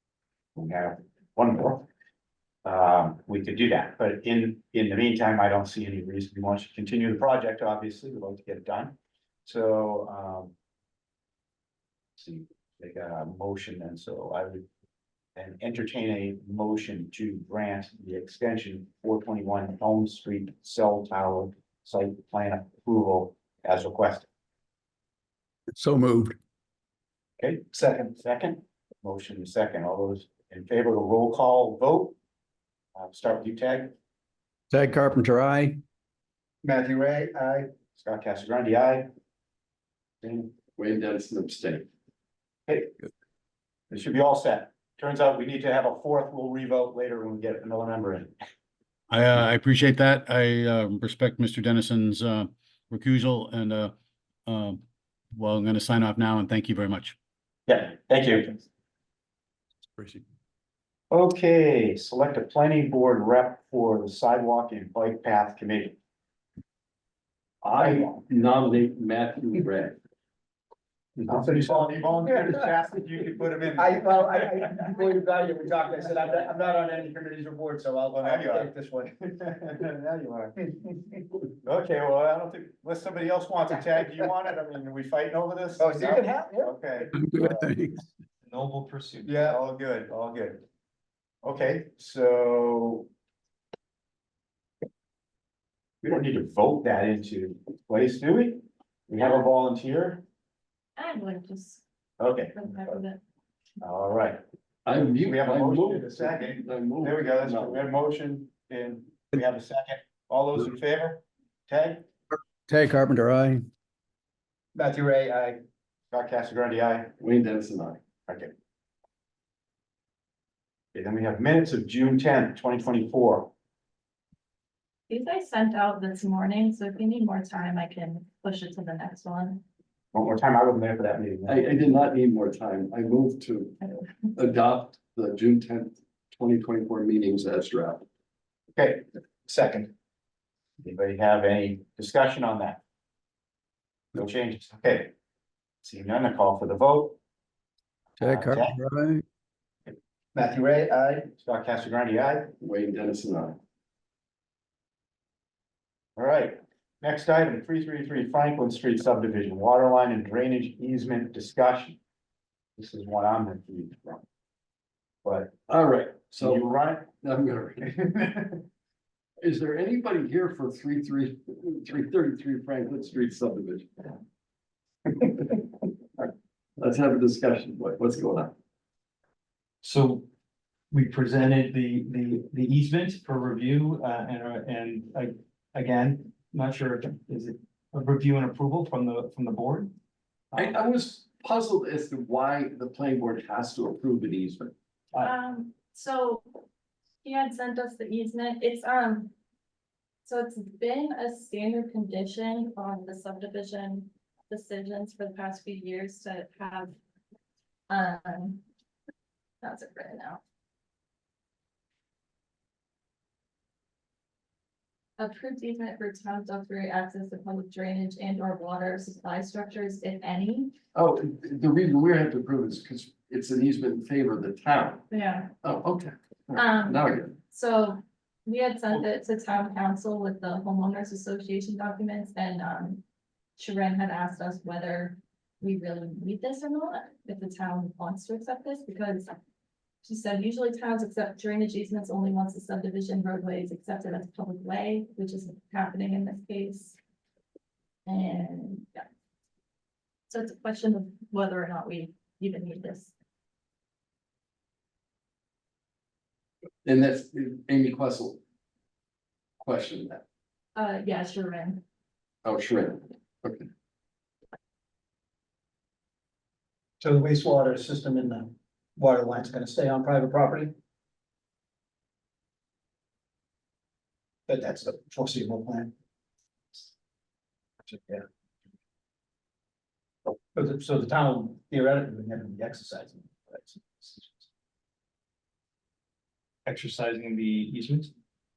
We have one more. Um, we could do that, but in, in the meantime, I don't see any reason we want to continue the project, obviously, we'd like to get it done, so, um. See, they got a motion, and so I would. And entertain a motion to grant the extension four twenty-one Elm Street Cell Tower Site Plan Approval as requested. So moved. Okay, second, second, motion is second, all those in favor of a roll call vote? Uh, start with you, Tag. Ted Carpenter, I. Matthew Ray, aye. Scott Casagrande, aye. And Wayne Dennison abstained. it should be all set. Turns out we need to have a fourth, we'll revote later when we get another member in. I, uh, I appreciate that. I, uh, respect Mr. Dennison's, uh, recusal and, uh, um, well, I'm going to sign off now and thank you very much. Yeah, thank you. Appreciate Okay, select a planning board rep for the sidewalk and bike path committee. I nominate Matthew Ray. I'm pretty solid, you volunteered as fast as you could put him in. I, well, I, I, before you got here, we talked, I said, I'm, not- I'm not on any committees or boards, so I'll, There you I'll are. take this one. Now you are. Oh, Okay, well, I don't think, unless somebody else wants it, Tag, do you want it? I mean, are we fighting over this? Oh, so you No? can have, yeah. Okay, it. Noble pursuit. yeah, all good, all good. Okay, so. We don't need to vote that into place, do we? We have a volunteer? I would just. Okay, go back with it. all right. I mute. We have a I motion move- and a second. I move. There we go, that's, No. we have a motion and we have a second. All those in favor? Tag, Ted Carpenter, I. Matthew Ray, I, Scott Castagrande, aye. Wayne Dennison, I. Okay. Okay, then we have minutes of June tenth, twenty twenty-four. These I sent out this morning, so if you need more time, I can push it to the next one. One more time, I wasn't there for that meeting. I, I did not need more time. I move to adopt the June tenth, twenty twenty-four meetings as draft. Okay, second. anybody have any discussion on that? No changes, okay. Seeing none, I call for the vote. Ted Carpenter, I. Matthew Ray, I, Scott Castagrande, aye. Wayne Dennison, I. All right, next item, three three three Franklin Street subdivision, water line and drainage easement discussion. This is what I'm confused from. But All right, so you so run I'm gonna, it. is there anybody here for three, three, three thirty-three Franklin Street subdivision? Let's have a discussion. What, what's going on? So we presented the, the, the easement for review, uh, and, uh, and, uh, again, not sure, if is it a review and approval from the, from the board? I, I was puzzled as to why the planning board has to approve an easement. Aye. Um, so he had sent us the easement, it's, um. So it's been a standard condition on the subdivision decisions for the past few years to have. Um. That's it right now. Approved easement for town of three access to public drainage and or water supply structures, if any. Oh, the reason we have to approve is because it's an easement in favor of the town. Yeah. Oh, okay. All right, Um. Now I get it. So we had sent it to town council with the homeowners association documents and um. Sharon had asked us whether we really need this or not, if the town wants to accept this, because. She said usually towns accept drainage easements only once the subdivision roadway is accepted as a public way, which is happening in this case. And, yeah. So it's a question of whether or not we even need this. And that's Amy Questle. Questioned that. Uh, yeah, Sharon. Oh, sure. so the wastewater system in the water line's gonna stay on private property? But that's the foreseeable plan. Yeah. So the, so the town theoretically would never be exercising. rights. Exercising the easement?